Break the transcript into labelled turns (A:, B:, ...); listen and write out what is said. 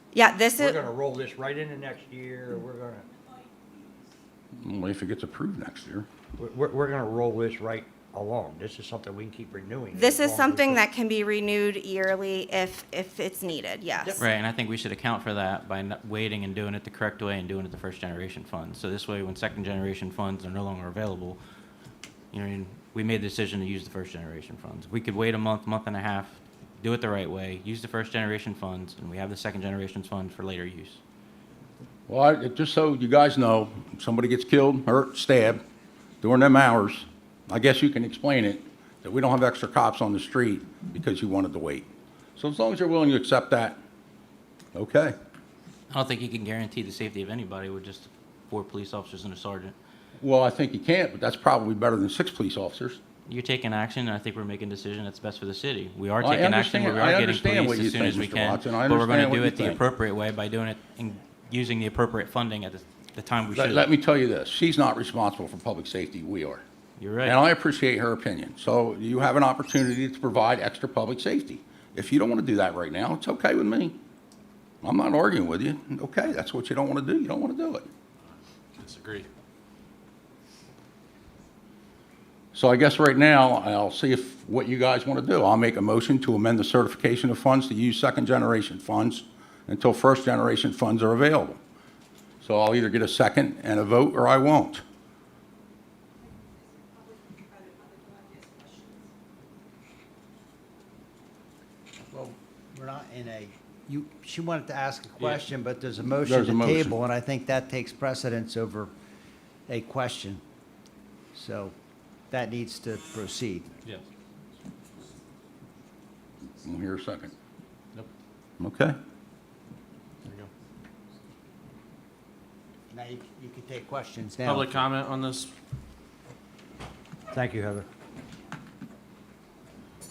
A: Yeah, this
B: We're
A: is,
B: gonna roll this right into next year, we're gonna,
C: Only if it gets approved next year.
B: we're- we're, we're gonna roll this right along. This is something we can keep renewing.
A: this
B: as long as
A: is
B: we
A: something
B: can.
A: that can be renewed yearly if, if it's needed, yes.
D: Right, and I think we should account for that by not waiting and doing it the correct way and doing it the first generation fund. So this way, when second generation funds are no longer available, you know, what I mean, we made the decision to use the first generation funds. We could wait a month, month and a half, do it the right way, use the first generation funds, and we have the second generation funds for later use.
C: Well, I, it- just so you guys know, if somebody gets killed, hurt, stabbed during them hours, I guess you can explain it, that we don't have extra cops on the street because you wanted to wait. So as long as you're willing to accept that, okay.
D: I don't think you can guarantee the safety of anybody with just four police officers and a sergeant.
C: Well, I think you can't, but that's probably better than six police officers.
D: You're taking action, and I think we're making a decision that's best for the city. We are
C: Well, I
D: taking action, but
C: understand-
D: we
C: I
D: are getting
C: understand
D: police
C: what you
D: as soon
C: think,
D: as we
C: Mr.
D: can.
C: Watson. I
D: But we're
C: understand
D: gonna
C: what
D: do
C: you
D: it the
C: think.
D: appropriate way by doing it and using the appropriate funding at the, the time we
C: Let,
D: should.
C: let me tell you this, she's not responsible for public safety, we are.
D: You're
C: And
D: right.
C: I appreciate her opinion. So you have an opportunity to provide extra public safety. If you don't want to do that right now, it's okay with me. I'm not arguing with you. Okay, that's what you don't want to do. You don't want to do it.
E: Disagree.
C: So I guess right now, I'll see if, what you guys want to do. I'll make a motion to amend the certification of funds to use second-generation funds until first-generation funds are available. So I'll either get a second and a vote, or I won't.
F: Well, we're not in a, you, she wanted to ask a question, but there's a motion
C: There's a
F: to
C: motion.
F: table, and I think that takes precedence over a question. So that needs to proceed.
E: Yes.
C: We'll hear a second.
E: Nope.
C: Okay?
E: There you go.
F: Now, you, you can take questions now.
E: Public comment on this?
F: Thank you, Heather.